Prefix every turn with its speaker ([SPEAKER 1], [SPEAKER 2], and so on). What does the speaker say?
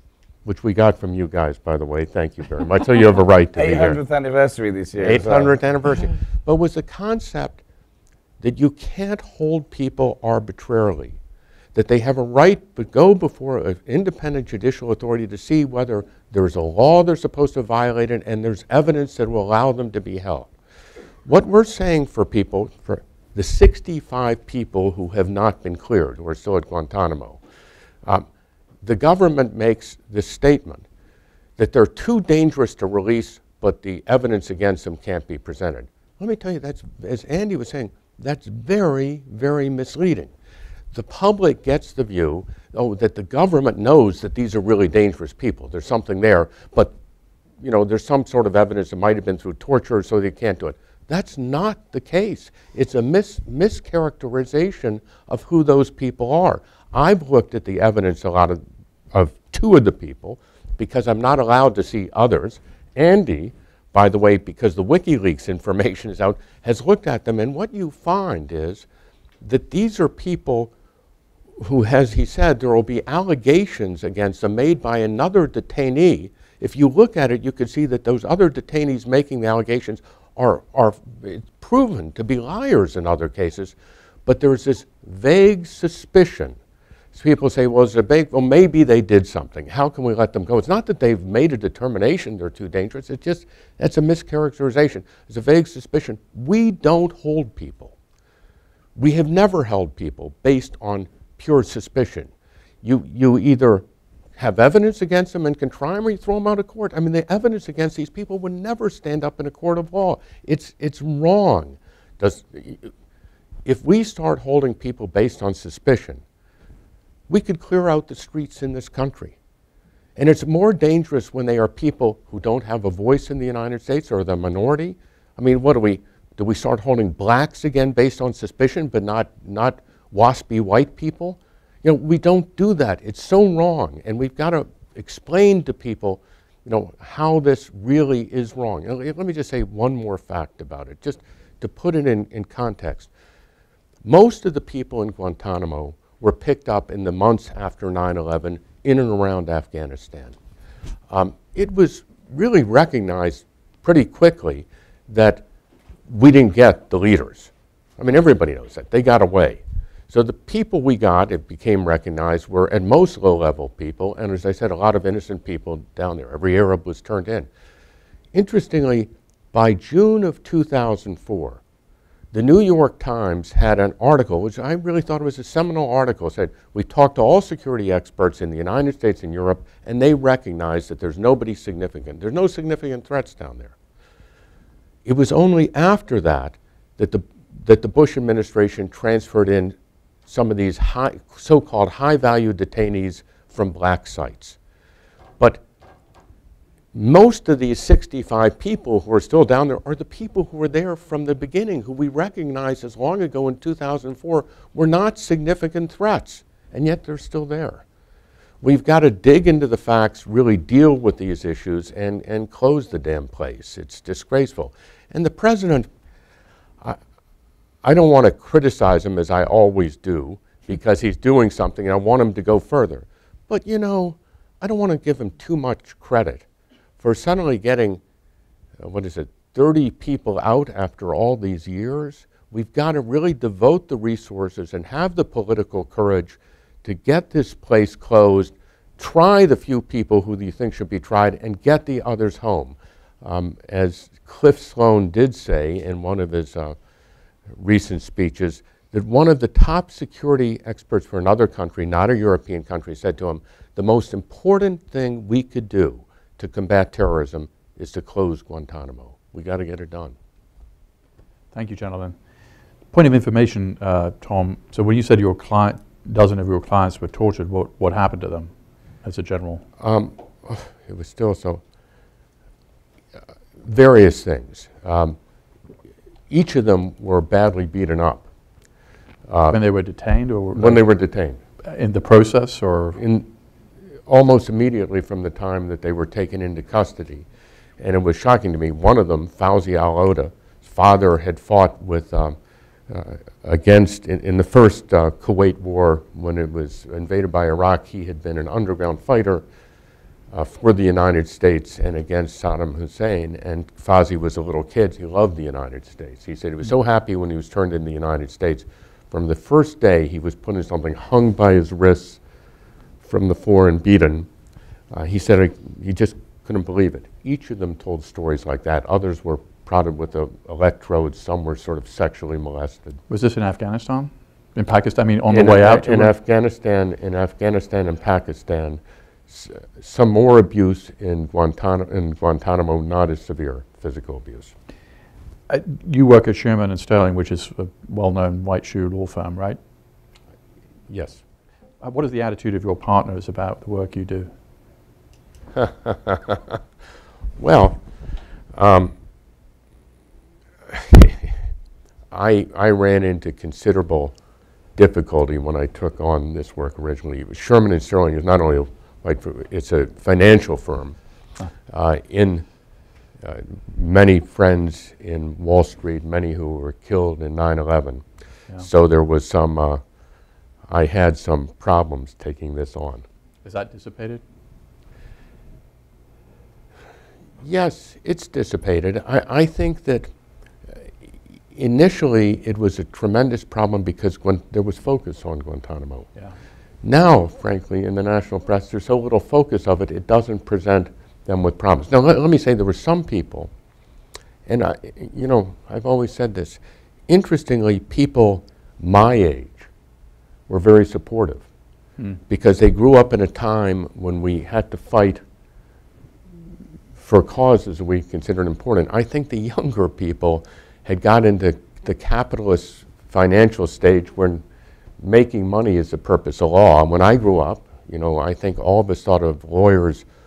[SPEAKER 1] which we got from you guys, by the way. Thank you very much. so you have a right to be here.
[SPEAKER 2] 800th anniversary this year.
[SPEAKER 1] 800th anniversary. But was the concept that you can't hold people arbitrarily that they have a right to go before an independent judicial authority to see whether there's a law they're supposed to violate it and there's evidence that will allow them to be held. What we're saying for people, for the 65 people who have not been cleared, who are still at Guantanamo, um, the government makes this statement that they're too dangerous to release, but the evidence against them can't be presented. Let me tell you, that's, as Andy was saying, that's very, very misleading the public gets the view oh, that the government knows that these are really dangerous people. There's something there, but you know, there's some sort of evidence that might have been through torture, so they can't do it. That's not the case. It's a mis- mischaracterization of who those people are. I've looked at the evidence a lot of, of two of the people because I'm not allowed to see others. Andy, by the way, because the WikiLeaks information is out, has looked at them, and what you find is that these are people who, as he said, there will be allegations against them made by another detainee if you look at it, you can see that those other detainees making the allegations are, are proven to be liars in other cases, but there's this vague suspicion. So people say, well, is it vague? Well, maybe they did something. How can we let them go? It's not that they've made a determination they're too dangerous. It's just, that's a mischaracterization. It's a vague suspicion. We don't hold people. We have never held people based on pure suspicion. You, you either have evidence against them and can try them or you throw them out of court. I mean, the evidence against these people would never stand up in a court of law. It's, it's wrong. Does, if we start holding people based on suspicion, we could clear out the streets in this country. And it's more dangerous when they are people who don't have a voice in the United States or the minority. I mean, what do we do? We start holding blacks again based on suspicion, but not not waspy white people. You know, we don't do that. It's so wrong, and we've got to explain to people, you know, how this really is wrong. Let me just say one more fact about it, just to put it in, in context. Most of the people in Guantanamo were picked up in the months after 9 11 in and around Afghanistan. Um, it was really recognized pretty quickly that we didn't get the leaders. I mean, everybody knows that. They got away. So the people we got, it became recognized, were at most low level people, and as I said, a lot of innocent people down there. Every Arab was turned in. Interestingly, by June of 2004, the New York Times had an article, which I really thought was a seminal article, said, we talked to all security experts in the United States and Europe, and they recognize that there's nobody significant. There's no significant threats down there. It was only after that that the, that the Bush administration transferred in some of these high, so-called high-value detainees from black sites. But most of these 65 people who are still down there are the people who were there from the beginning, who we recognized as long ago in 2004 were not significant threats, and yet they're still there. We've got to dig into the facts, really deal with these issues, and, and close the damn place. It's disgraceful. And the president, I don't want to criticize him as I always do, because he's doing something and I want him to go further. But you know, I don't want to give him too much credit for suddenly getting, uh, what is it, 30 people out after all these years, we've got to really devote the resources and have the political courage to get this place closed, try the few people who you think should be tried, and get the others home. Um, as Cliff Sloan did say in one of his uh, recent speeches, that one of the top security experts for another country, not a European country, said to him, the most important thing we could do to combat terrorism is to close Guantanamo. We got to get it done.
[SPEAKER 3] Thank you, gentlemen. Point of information, uh, Tom. So when you said your client, dozen of your clients were tortured, what, what happened to them as a general?
[SPEAKER 1] Um, it was still so. Uh, various things. Um, each of them were badly beaten up
[SPEAKER 3] when they were detained or
[SPEAKER 1] when they were detained.
[SPEAKER 3] in the process or?
[SPEAKER 1] In, almost immediately from the time that they were taken into custody. And it was shocking to me. One of them, Fauzi al Oda, his father had fought with, um, uh, against, in, in, the first uh, Kuwait war when it was invaded by Iraq, he had been an underground fighter uh, for the United States and against Saddam Hussein. And Fauzi was a little kid. He loved the United States. He said he was so happy when he was turned in the United States. From the first day, he was put in something hung by his wrists from the floor and beaten. Uh, he said he just couldn't believe it. Each of them told stories like that. Others were prodded with electrodes. Some were sort of sexually molested.
[SPEAKER 3] Was this in Afghanistan? In Pakistan? I mean, on
[SPEAKER 1] in
[SPEAKER 3] the way out?
[SPEAKER 1] in Afghanistan, in Afghanistan and Pakistan, some more abuse in Guantanamo, in Guantanamo, not as severe physical abuse.
[SPEAKER 3] Uh, you work at Shearman and Sterling, which is a well-known white shoe law firm, right?
[SPEAKER 1] Yes.
[SPEAKER 3] Uh, what is the attitude of your partners about the work you do?
[SPEAKER 1] well, um, I, I ran into considerable difficulty when I took on this work originally. Shearman and Sterling is not only like it's a financial firm. Uh, in uh, many friends in Wall Street, many who were killed in 9/11. Yeah. So there was some uh, I had some problems taking this on.
[SPEAKER 3] Is that dissipated?
[SPEAKER 1] Yes, it's dissipated. I, I think that uh, initially it was a tremendous problem because Guan- there was focus on Guantanamo.
[SPEAKER 3] Yeah.
[SPEAKER 1] Now, frankly, in the national press, there's so little focus of it, it doesn't present them with promise. Now, let, let me say there were some people, and I, you know, I've always said this. Interestingly, people my age were very supportive hmm. because they grew up in a time when we had to fight for causes we considered important. I think the younger people had got into the capitalist financial stage when making money is the purpose of law. And when I grew up, you know, I think all of us thought of lawyers